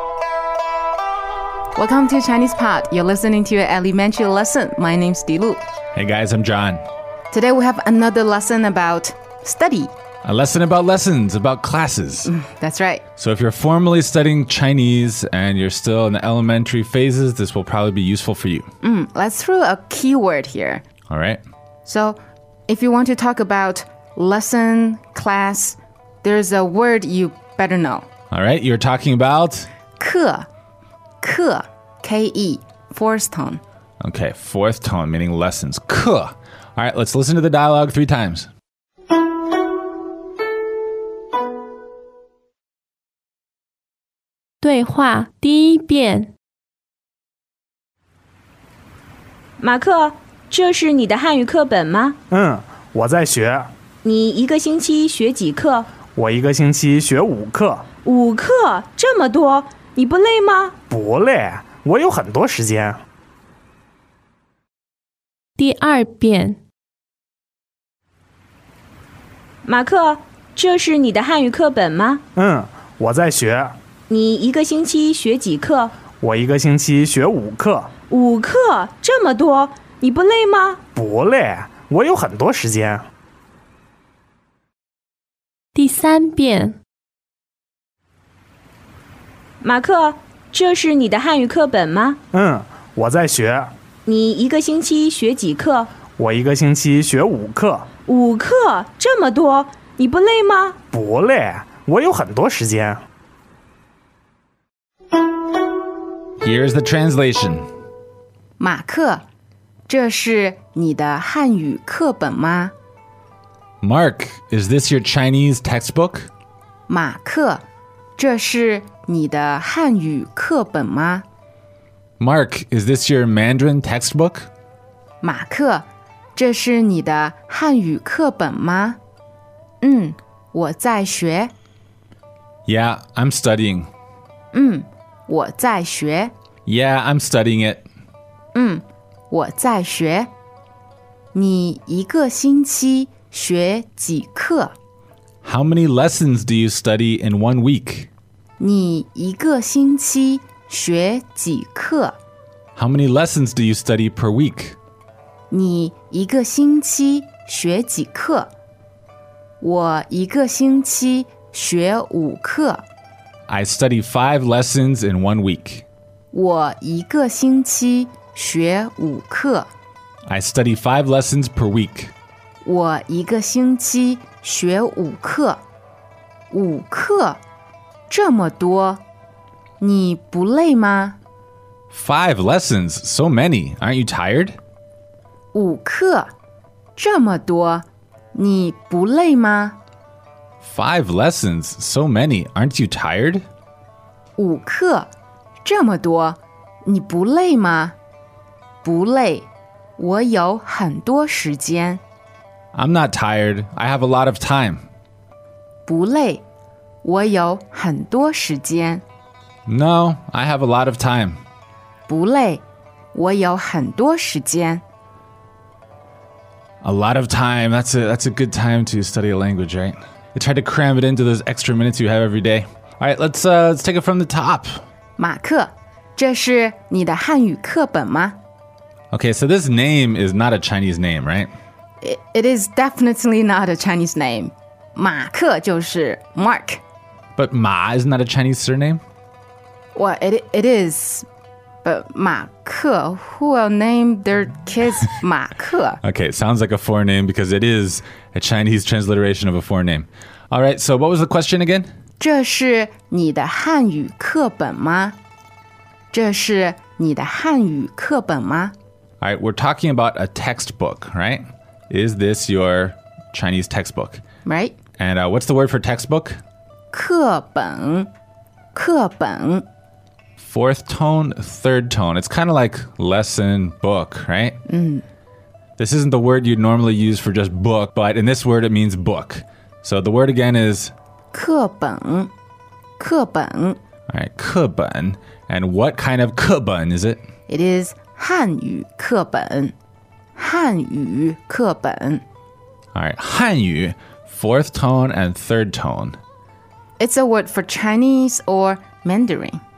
Welcome to Chinese Pod. You're listening to your elementary lesson. My name's Dilu. Hey guys, I'm John. Today we have another lesson about study. A lesson about lessons, about classes. That's right. So, if you're formally studying Chinese and you're still in the elementary phases, this will probably be useful for you. Let's throw a keyword here. All right? So, if you want to talk about lesson, class, there's a word you better know. All right, you're talking about, 课,课, K-E, E. fourth tone. okay, fourth tone, meaning lessons. Ke. All right, let's listen to the dialogue three times. 对话第一遍，马克，这是你的汉语课本吗？嗯，我在学，你一个星期学几课？我一个星期学五课，五课，这么多，你不累吗？不累，我有很多时间。第二遍，马克，这是你的汉语课本吗？嗯，我在学，你一个星期学几课？我一个星期学五课，五课，这么多，你不累吗？不累，我有很多时间。第三遍，马克，这是你的汉语课本吗？嗯，我在学，你一个星期学几课？我一个星期学五课，五课，这么多，你不累吗？不累，我有很多时间。 Here's the translation 马克，这是你的汉语课本吗？ Mark, is this your Chinese textbook? 马克，这是你的汉语课本吗？ Mark, is this your Mandarin textbook? 马克，这是你的汉语课本吗？嗯，我在学， Yeah, I'm studying. 我在学， Yeah, I'm studying it. 我在学。你一个星期学几课？ How many lessons do you study in one week? 你一个星期学几课？ How many lessons do you study per week? 你一个星期学几课？我一个星期学五课。 I study five lessons in one week. 我一个星期学五课。 I study five lessons per week. 我一个星期学五课，五课这么多，你不累吗？ Five lessons? So many. Aren't you tired? 五课这么多，你不累吗？ Five lessons? So many. Aren't you tired? 五课这么多，你不累吗？不累，我有很多时间。 I'm not tired. I have a lot of time. 不累，我有很多时间。 No, I have a lot of time. 不累，我有很多时间。 A lot of time. That's a that's a good time to study a language, right? You try to cram it into those extra minutes you have every day. All right, let's uh, let's take it from the top. 马克，这是你的汉语课本吗 Okay, so this name is not a Chinese name, right? ？It it is definitely not a Chinese name。马克就是 Mark。 But Ma is not a Chinese surname. Well, it it is. But 马克 who will name their kids 马克？ Okay, it sounds like a foreign name because it is a Chinese transliteration of a foreign name. All right, so what was the question again? 这是你的汉语课本吗？这是你的汉语课本吗？ All right, we're talking about a textbook, right? Is this your Chinese textbook? Right？ And uh, what's the word for textbook? 课本，课本， Fourth tone, third tone. It's kind of like lesson book, right? This isn't the word you'd normally use for just book, but in this word it means book. So the word again is 课本，课本 all right, 课本. And what kind of 课本 is it? ，it is 汉语课本，汉语课本。 All right, 汉语, fourth tone and third tone. It's a word for Chinese or Mandarin.